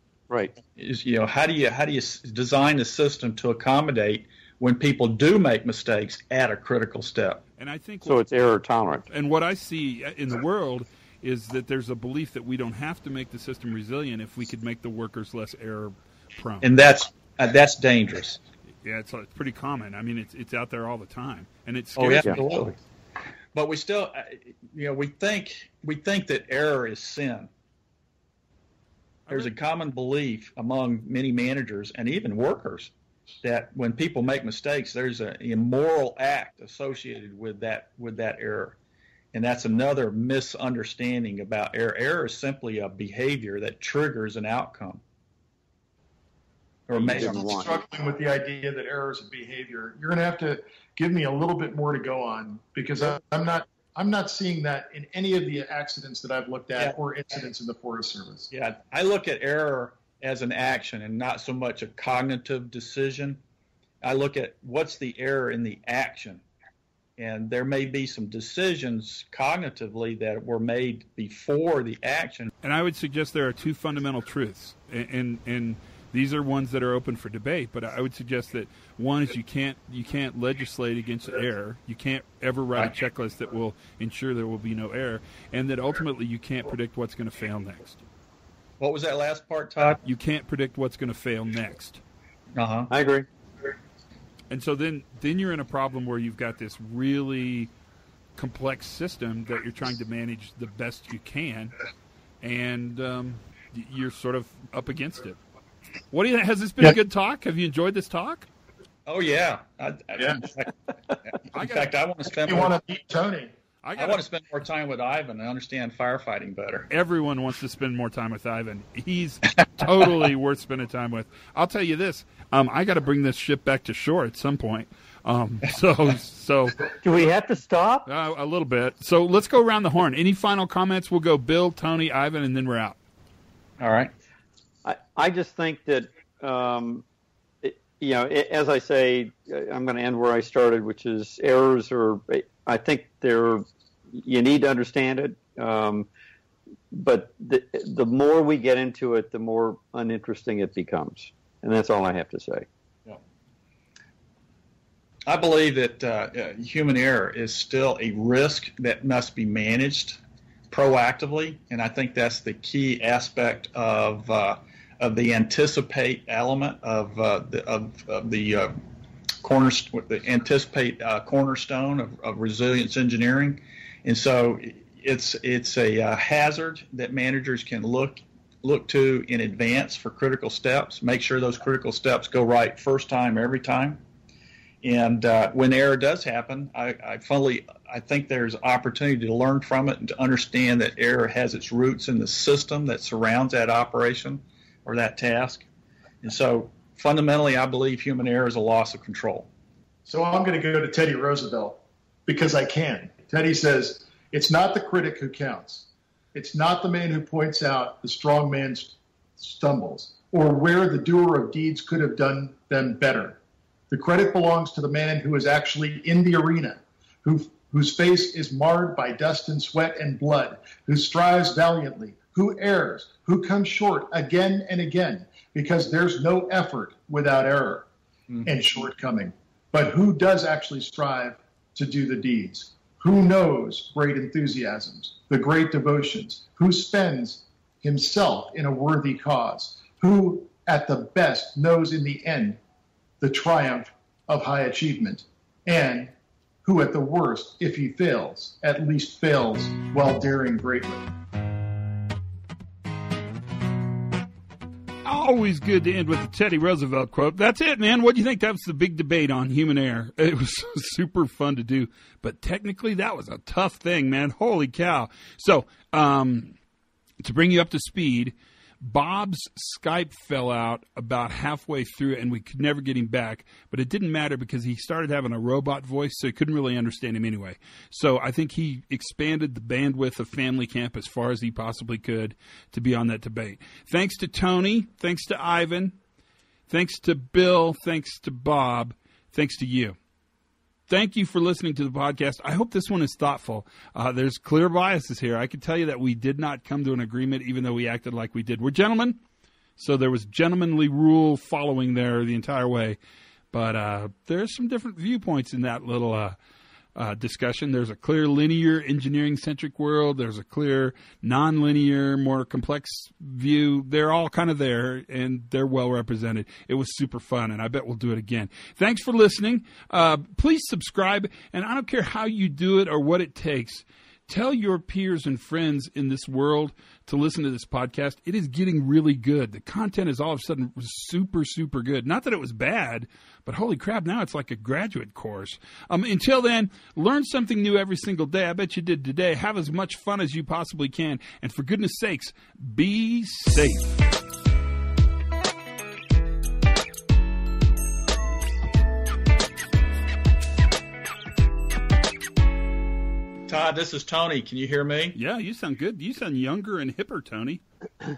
Right. Is you know how do you how do you design the system to accommodate when people do make mistakes at a critical step? And I think so. What, it's error tolerant. And what I see in the world is that there's a belief that we don't have to make the system resilient if we could make the workers less error prone. And that's uh, that's dangerous. Yeah, it's, it's pretty common. I mean, it's it's out there all the time, and it scares oh, yeah. me but we still, uh, you know, we think we think that error is sin. There's a common belief among many managers and even workers that when people make mistakes, there's an immoral act associated with that with that error, and that's another misunderstanding about error. Error is simply a behavior that triggers an outcome. Or I'm struggling with the idea that error is a behavior. You're going to have to give me a little bit more to go on because I, am not I'm not seeing that in any of the accidents that I've looked at yeah. or incidents in the Forest Service. Yeah, I look at error as an action and not so much a cognitive decision. I look at what's the error in the action. And there may be some decisions cognitively that were made before the action. And I would suggest there are two fundamental truths. And, and, and these are ones that are open for debate, but I would suggest that one is you can't you can't legislate against error. You can't ever write a checklist that will ensure there will be no error, and that ultimately you can't predict what's going to fail next. What was that last part, Todd? You can't predict what's going to fail next. Uh huh. I agree. And so then then you're in a problem where you've got this really complex system that you're trying to manage the best you can, and um, you're sort of up against it. What do you? Has this been yeah. a good talk? Have you enjoyed this talk? Oh yeah, I, yeah. In fact, in fact I want to spend. You more, want to meet Tony? I, gotta, I, want to spend more time with Ivan and understand firefighting better. Everyone wants to spend more time with Ivan. He's totally worth spending time with. I'll tell you this: um, I got to bring this ship back to shore at some point. Um, so, so do we have to stop? Uh, a little bit. So let's go around the horn. Any final comments? We'll go Bill, Tony, Ivan, and then we're out. All right. I, just think that, um, it, you know, it, as I say, I'm going to end where I started, which is errors are, I think they're, you need to understand it. Um, but the, the more we get into it, the more uninteresting it becomes. And that's all I have to say. I believe that uh human error is still a risk that must be managed proactively, and I think that's the key aspect of uh, of the anticipate element of uh, the of, of the uh, corner the anticipate uh, cornerstone of, of, resilience engineering, and so it's it's a uh, hazard that managers can look look to in advance for critical steps. Make sure those critical steps go right first time every time. And uh, when error does happen, I, I fully I think there's opportunity to learn from it and to understand that error has its roots in the system that surrounds that operation or that task. And so fundamentally, I believe human error is a loss of control. So I'm going to go to Teddy Roosevelt because I can. Teddy says, It's not the critic who counts. It's not the man who points out the strong man's stumbles or where the doer of deeds could have done them better. The credit belongs to the man who is actually in the arena, who, whose face is marred by dust and sweat and blood, who strives valiantly, who errs, who comes short again and again, because there's no effort without error mm-hmm. and shortcoming. But who does actually strive to do the deeds? Who knows great enthusiasms, the great devotions? Who spends himself in a worthy cause? Who, at the best, knows in the end the triumph of high achievement? And who, at the worst, if he fails, at least fails while daring greatly? Always good to end with the Teddy Roosevelt quote. That's it, man. What do you think? That was the big debate on human error. It was super fun to do, but technically that was a tough thing, man. Holy cow. So, um, to bring you up to speed, Bob's Skype fell out about halfway through, and we could never get him back. But it didn't matter because he started having a robot voice, so he couldn't really understand him anyway. So I think he expanded the bandwidth of Family Camp as far as he possibly could to be on that debate. Thanks to Tony. Thanks to Ivan. Thanks to Bill. Thanks to Bob. Thanks to you thank you for listening to the podcast. I hope this one is thoughtful. Uh, there's clear biases here. I can tell you that we did not come to an agreement, even though we acted like we did. We're gentlemen, so there was gentlemanly rule following there the entire way. But uh, there's some different viewpoints in that little uh, uh, discussion. There's a clear linear engineering centric world. There's a clear non-linear, more complex view. They're all kind of there and they're well represented. It was super fun and I bet we'll do it again. Thanks for listening. Uh, please subscribe and I don't care how you do it or what it takes. Tell your peers and friends in this world to listen to this podcast. It is getting really good. The content is all of a sudden super, super good. Not that it was bad, but holy crap, now it's like a graduate course. Um, until then, learn something new every single day. I bet you did today. Have as much fun as you possibly can. And for goodness sakes, be safe. This is Tony. Can you hear me? Yeah, you sound good. You sound younger and hipper, Tony.